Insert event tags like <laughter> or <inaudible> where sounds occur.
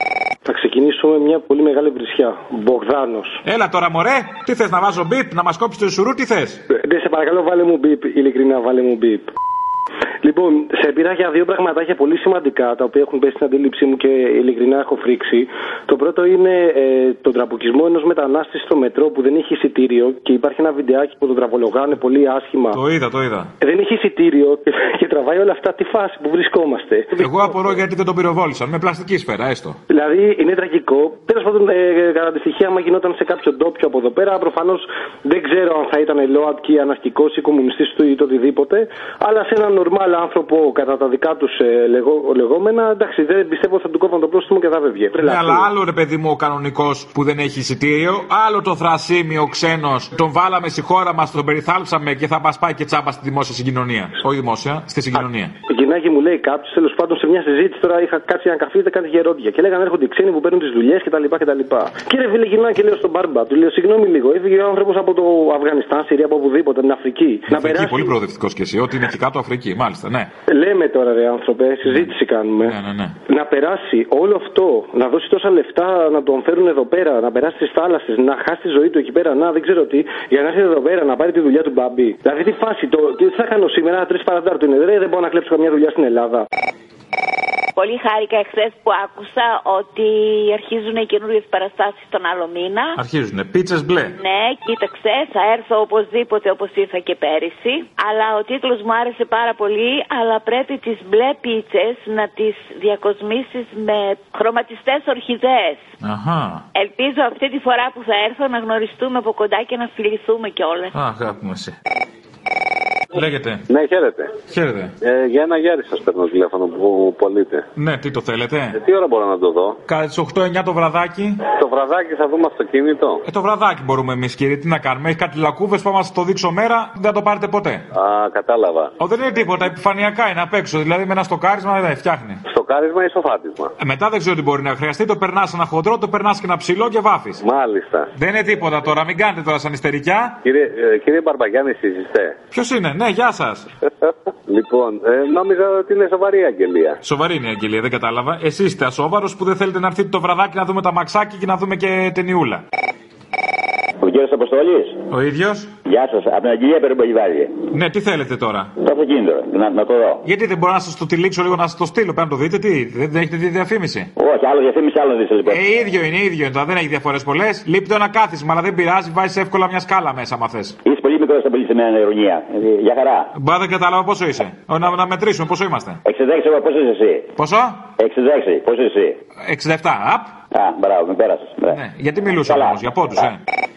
Θα ξεκινήσω με μια πολύ μεγάλη βρισιά. Μπογδάνο. Έλα τώρα, μωρέ! Τι θε να βάζω μπιπ, να μα κόψει το σουρού, τι θε. Ναι, σε παρακαλώ, βάλε μου μπίπ. Ειλικρινά, βάλε μου μπίπ. Λοιπόν, σε πειρά για δύο πραγματάκια πολύ σημαντικά, τα οποία έχουν πέσει στην αντίληψή μου και ειλικρινά έχω φρίξει. Το πρώτο είναι ε, τον τραμπουκισμό ενό μετανάστη στο μετρό που δεν έχει εισιτήριο και υπάρχει ένα βιντεάκι που τον τραβολογάνε πολύ άσχημα. Ε, Το είδα, το είδα. Δεν έχει εισιτήριο και, και τραβάει όλα αυτά τη φάση που βρισκόμαστε. Εγώ απορώ γιατί δεν τον πυροβόλησαν. Με πλαστική σφαίρα, έστω. Δηλαδή είναι τραγικό. Τέλο πάντων, ε, κατά τη στοιχεία, άμα γινόταν σε κάποιο ντόπιο από εδώ πέρα, προφανώ δεν ξέρω αν θα ήταν ΛΟΑΤ και αναρχικό ή κομμουνιστή του ή το οτιδήποτε. Αλλά σε έναν νορμάλ άνθρωπο κατά τα δικά του ε, λεγό, λεγόμενα, εντάξει, δεν πιστεύω θα του κόβαν το πρόστιμο και θα ε, βεβγε. Ναι, αλλά άλλο ρε παιδί μου ο κανονικό που δεν έχει εισιτήριο, άλλο το θρασίμι ο ξένο, τον βάλαμε στη χώρα μα, τον περιθάλψαμε και θα μα πάει και τσάμπα στη δημόσια συγκοινωνία. Όχι δημόσια, στη συγκοινωνία. Γυνάκι μου λέει κάποιο, τέλο πάντων σε μια συζήτηση τώρα είχα κάτσει ένα καφέ, ήταν κάτι γερόντια. Και λέγανε έρχονται οι ξένοι που παίρνουν τι δουλειέ κτλ. κτλ. Κύριε φίλε γυνάκι, λέω στον μπάρμπα, του λέω συγγνώμη λίγο, έφυγε ο άνθρωπο από το Αφγανιστάν, Συρία, από οπουδήποτε, την Αφρική. Αφρική, πολύ προοδευτικό κι εσύ. Ό,τι είναι εκεί κάτω Αφρική, μάλιστα, ναι. Λέμε τώρα, ρε άνθρωπε, συζήτηση κάνουμε. Ναι, ναι, ναι. Να περάσει όλο αυτό, να δώσει τόσα λεφτά, να τον φέρουν εδώ πέρα, να περάσει στι θάλασσε, να χάσει τη ζωή του εκεί πέρα, να δεν ξέρω τι, για να έρθει εδώ πέρα να πάρει τη δουλειά του μπαμπί. Δηλαδή τι φάση, το, τι θα κάνω σήμερα, τρει παρατάρτου είναι, ρε, δεν μπορώ να κλέψω καμιά δουλειά στην Ελλάδα. Πολύ χάρηκα εχθέ που άκουσα ότι αρχίζουν οι καινούριε παραστάσει τον άλλο μήνα. Αρχίζουνε. Πίτσε μπλε. Ναι, κοίταξε, θα έρθω οπωσδήποτε όπω ήρθα και πέρυσι. Αλλά ο τίτλο μου άρεσε πάρα πολύ. Αλλά πρέπει τι μπλε πίτσε να τι διακοσμήσει με χρωματιστέ ορχιδέε. Αχά. Ελπίζω αυτή τη φορά που θα έρθω να γνωριστούμε από κοντά και να φιληθούμε κιόλα. Α, αγάπη μου εσύ. Λέγεται. Ναι, χαίρετε. Χαίρετε. Ε, για ένα Γιάρη σα παίρνω τηλέφωνο που πωλείτε. Ναι, τι το Ε, θέλετε. τι ώρα μπορώ να το δω. Κατά τι 8-9 το βραδάκι. Το βραδάκι θα δούμε αυτοκίνητο. Ε, το βραδάκι μπορούμε εμεί, κύριε. Τι να κάνουμε. Έχει κάτι λακκούβε που άμα σας το δείξω μέρα δεν θα το πάρετε ποτέ. Α, κατάλαβα. Ο, δεν είναι τίποτα. Επιφανειακά είναι απ' έξω. Δηλαδή με ένα στοκάρισμα δεν φτιάχνει. Στο κάρισμα ή στο φάτισμα. Ε, μετά δεν ξέρω τι μπορεί να χρειαστεί. Το περνά ένα χοντρό, το περνά και ένα ψηλό και βάφει. Μάλιστα. Δεν είναι τίποτα τώρα. Μην κάνετε τώρα σαν ιστερικιά. Κύριε, ε, κύριε Μπαρμπαγιάννη, συζητέ. Ποιο είναι, ναι, γεια σα. <laughs> λοιπόν, ε, νόμιζα ότι είναι σοβαρή αγγελία. Σοβαρή είναι η αγγελία, δεν κατάλαβα. Εσεί είστε ασόβαρο που δεν θέλετε να έρθετε το βραδάκι να δούμε τα μαξάκι και να δούμε και ταινιούλα. Ο κύριο Αποστολή. Ο ίδιο. Γεια σα. Από την Αγγλία περιμπολιβάζει. αυτοκίνητο. Ναι, τι θέλετε τώρα. Το αυτοκίνητο. Να, να το δω. Γιατί δεν μπορώ να σα το τυλίξω λίγο, να σα το στείλω. Πρέπει να το δείτε, τι. Δεν, δεν έχετε δει διαφήμιση. Όχι, άλλο διαφήμιση, άλλο δίσε λοιπόν. Ε, ίδιο είναι, ίδιο είναι. Τώρα δεν έχει διαφορέ πολλέ. Λείπει το ένα κάθισμα, αλλά δεν πειράζει. Βάζει εύκολα μια σκάλα μέσα, μα θε. Είσαι πολύ μικρό από σε μια ηρωνία. Ε, Για χαρά. Μπα δεν κατάλαβα πόσο είσαι. Ω, Να, να μετρήσουμε πόσο είμαστε. 66 εγώ, πόσο είσαι εσύ. Πόσο? 66, πόσο είσαι εσύ. 67. Απ. Α, μπράβο, με πέρασε. Ναι. Γιατί μιλούσαμε Καλά. όμω, για πόντου, ε.